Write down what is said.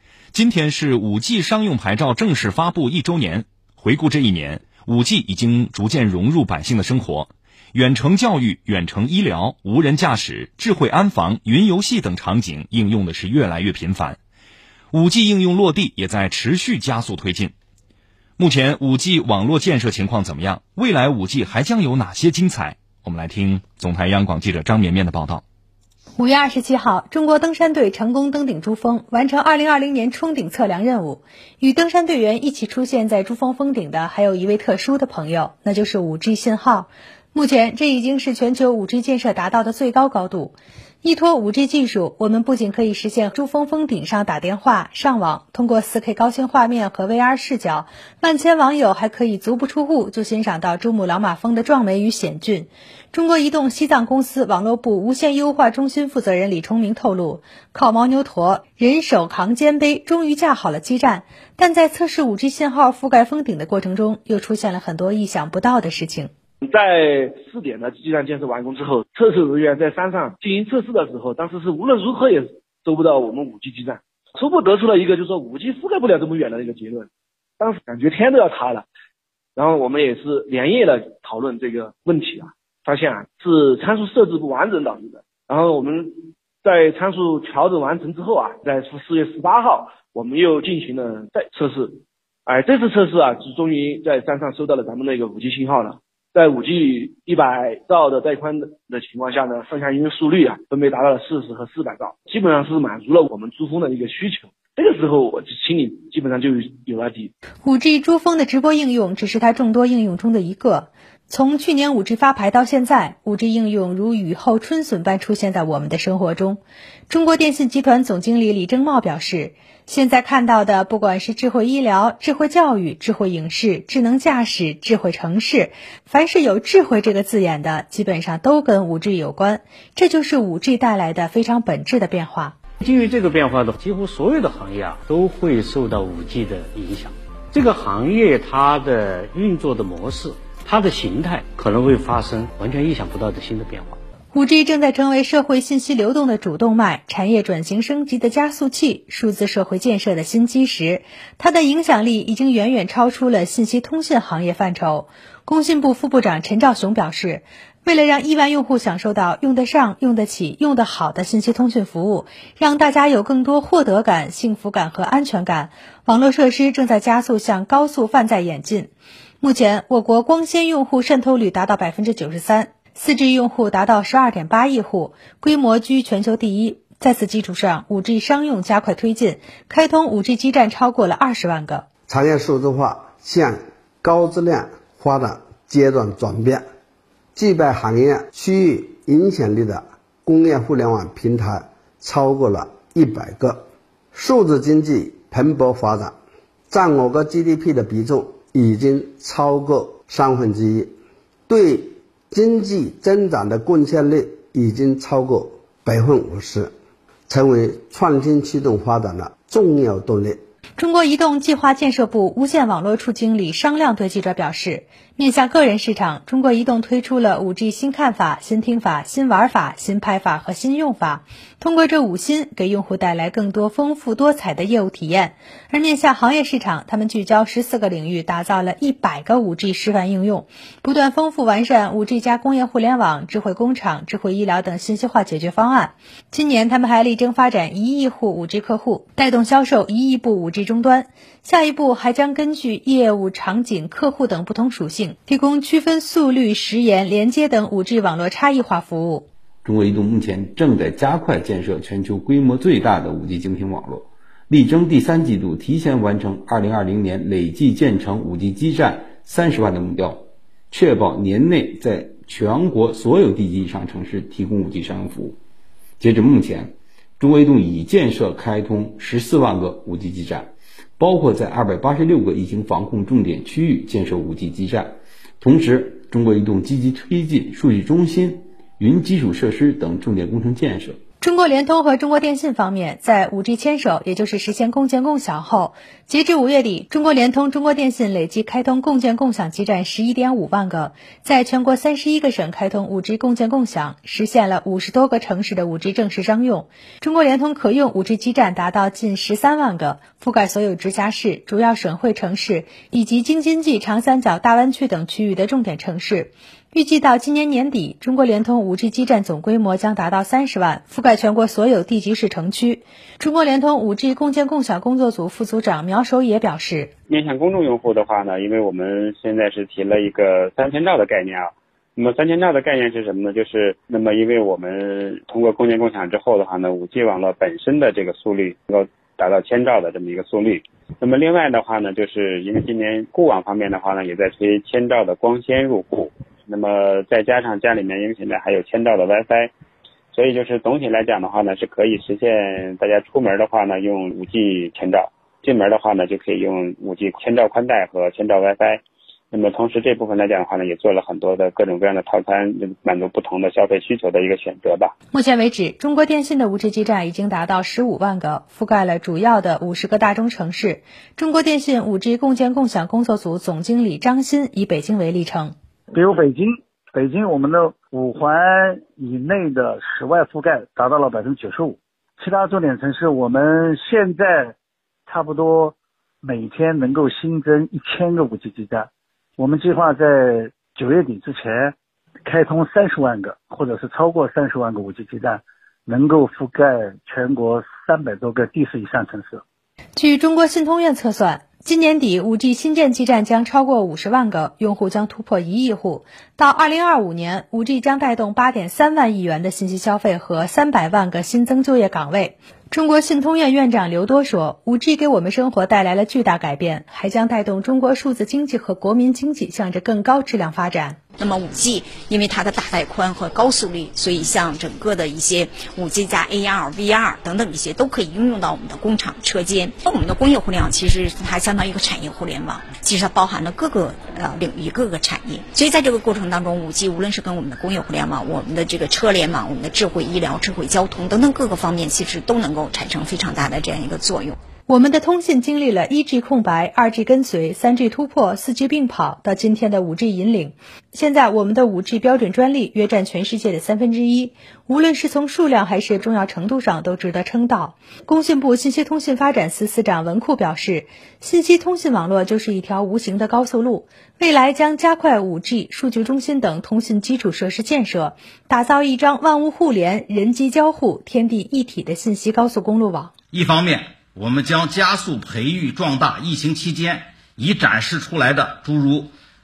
今天是五 G 商用牌照正式发布一周年。回顾这一年，五 G 已经逐渐融入百姓的生活，远程教育、远程医疗、无人驾驶、智慧安防、云游戏等场景应用的是越来越频繁。五 G 应用落地也在持续加速推进。目前五 G 网络建设情况怎么样？未来五 G 还将有哪些精彩？我们来听总台央广记者张绵绵的报道。五月二十七号，中国登山队成功登顶珠峰，完成二零二零年冲顶测量任务。与登山队员一起出现在珠峰峰顶的，还有一位特殊的朋友，那就是五 G 信号。目前，这已经是全球五 G 建设达到的最高高度。依托 5G 技术，我们不仅可以实现珠峰峰顶上打电话、上网，通过 4K 高清画面和 VR 视角，万千网友还可以足不出户就欣赏到珠穆朗玛峰的壮美与险峻。中国移动西藏公司网络部无线优化中心负责人李崇明透露，靠牦牛驼，人手扛肩背，终于架好了基站。但在测试 5G 信号覆盖峰顶的过程中，又出现了很多意想不到的事情。在试点的基站建设完工之后，测试人员在山上进行测试的时候，当时是无论如何也收不到我们五 G 基站，初步得出了一个就是说五 G 覆盖不了这么远的一个结论，当时感觉天都要塌了。然后我们也是连夜的讨论这个问题啊，发现啊是参数设置不完整导致的。然后我们在参数调整完成之后啊，在四月十八号我们又进行了再测试，哎，这次测试啊是终于在山上收到了咱们那个五 G 信号了。在五 G 一百兆的带宽的情况下呢，上下运速率啊分别达到了四十和四百兆，基本上是满足了我们珠峰的一个需求。这个时候我心里基本上就有了底。五 G 珠峰的直播应用只是它众多应用中的一个。从去年五 G 发牌到现在，五 G 应用如雨后春笋般出现在我们的生活中。中国电信集团总经理李正茂表示，现在看到的，不管是智慧医疗、智慧教育、智慧影视、智能驾驶、智慧城市，凡是有“智慧”这个字眼的，基本上都跟五 G 有关。这就是五 G 带来的非常本质的变化。基于这个变化的，几乎所有的行业啊，都会受到五 G 的影响。这个行业它的运作的模式。它的形态可能会发生完全意想不到的新的变化。五 G 正在成为社会信息流动的主动脉，产业转型升级的加速器，数字社会建设的新基石。它的影响力已经远远超出了信息通信行业范畴。工信部副部长陈肇雄表示，为了让亿万用户享受到用得上、用得起、用得好的信息通讯服务，让大家有更多获得感、幸福感和安全感，网络设施正在加速向高速泛在演进。目前，我国光纤用户渗透率达到百分之九十三，四 G 用户达到十二点八亿户，规模居全球第一。在此基础上，五 G 商用加快推进，开通五 G 基站超过了二十万个。产业数字化向高质量发展阶段转变，具备行业区域影响力的工业互联网平台超过了一百个，数字经济蓬勃发展，占我国 GDP 的比重。已经超过三分之一，对经济增长的贡献率已经超过百分五十，成为创新驱动发展的重要动力。中国移动计划建设部无线网络处经理商亮对记者表示，面向个人市场，中国移动推出了 5G 新看法、新听法、新玩法、新拍法和新用法，通过这五新，给用户带来更多丰富多彩的业务体验。而面向行业市场，他们聚焦十四个领域，打造了一百个 5G 示范应用，不断丰富完善 5G 加工业互联网、智慧工厂、智慧医疗等信息化解决方案。今年，他们还力争发展一亿户 5G 客户，带动销售一亿部 5G。终端，下一步还将根据业务场景、客户等不同属性，提供区分速率、时延、连接等 5G 网络差异化服务。中国移动目前正在加快建设全球规模最大的 5G 精品网络，力争第三季度提前完成2020年累计建成 5G 基站30万的目标，确保年内在全国所有地级以上城市提供 5G 商用服务。截至目前，中国移动已建设开通十四万个 5G 基站。包括在二百八十六个疫情防控重点区域建设 5G 基站，同时，中国移动积极推进数据中心、云基础设施等重点工程建设。中国联通和中国电信方面在 5G 牵手，也就是实现共建共享后，截至五月底，中国联通、中国电信累计开通共建共享基站11.5万个，在全国31个省开通 5G 共建共享，实现了五十多个城市的 5G 正式商用。中国联通可用 5G 基站达到近13万个，覆盖所有直辖市、主要省会城市以及京津冀、长三角、大湾区等区域的重点城市。预计到今年年底，中国联通 5G 基站总规模将达到三十万，覆盖全国所有地级市城区。中国联通 5G 共建共享工作组副组长苗守野表示：“面向公众用户的话呢，因为我们现在是提了一个三千兆的概念啊。那么三千兆的概念是什么呢？就是那么因为我们通过共建共享之后的话呢，5G 网络本身的这个速率能够达到千兆的这么一个速率。那么另外的话呢，就是因为今年固网方面的话呢，也在推千兆的光纤入户。”那么再加上家里面因为现在还有千兆的 WiFi，所以就是总体来讲的话呢，是可以实现大家出门的话呢用 5G 千兆，进门的话呢就可以用 5G 千兆宽带和千兆 WiFi。那么同时这部分来讲的话呢，也做了很多的各种各样的套餐，满足不同的消费需求的一个选择吧。目前为止，中国电信的 5G 基站已经达到15万个，覆盖了主要的50个大中城市。中国电信 5G 共建共享工作组总经理张鑫以北京为例称。比如北京，北京我们的五环以内的室外覆盖达到了百分之九十五，其他重点城市我们现在差不多每天能够新增一千个五 G 基站，我们计划在九月底之前开通三十万个，或者是超过三十万个五 G 基站，能够覆盖全国三百多个地市以上城市。据中国信通院测算。今年底，5G 新建基站将超过五十万个，用户将突破一亿户。到2025年，5G 将带动八点三万亿元的信息消费和三百万个新增就业岗位。中国信通院院长刘多说：“5G 给我们生活带来了巨大改变，还将带动中国数字经济和国民经济向着更高质量发展。”那么五 G 因为它的大带宽和高速率，所以像整个的一些五 G 加 AR、VR 等等一些都可以应用到我们的工厂车间。那我们的工业互联网其实它相当于一个产业互联网，其实它包含了各个呃领域、各个产业。所以在这个过程当中，五 G 无论是跟我们的工业互联网、我们的这个车联网、我们的智慧医疗、智慧交通等等各个方面，其实都能够产生非常大的这样一个作用。我们的通信经历了一 G 空白、二 G 跟随、三 G 突破、四 G 并跑，到今天的五 G 引领。现在我们的五 G 标准专利约占全世界的三分之一，无论是从数量还是重要程度上，都值得称道。工信部信息通信发展司司长文库表示，信息通信网络就是一条无形的高速路，未来将加快五 G、数据中心等通信基础设施建设，打造一张万物互联、人机交互、天地一体的信息高速公路网。一方面，我们将加速培育壮大疫情期间已展示出来的诸如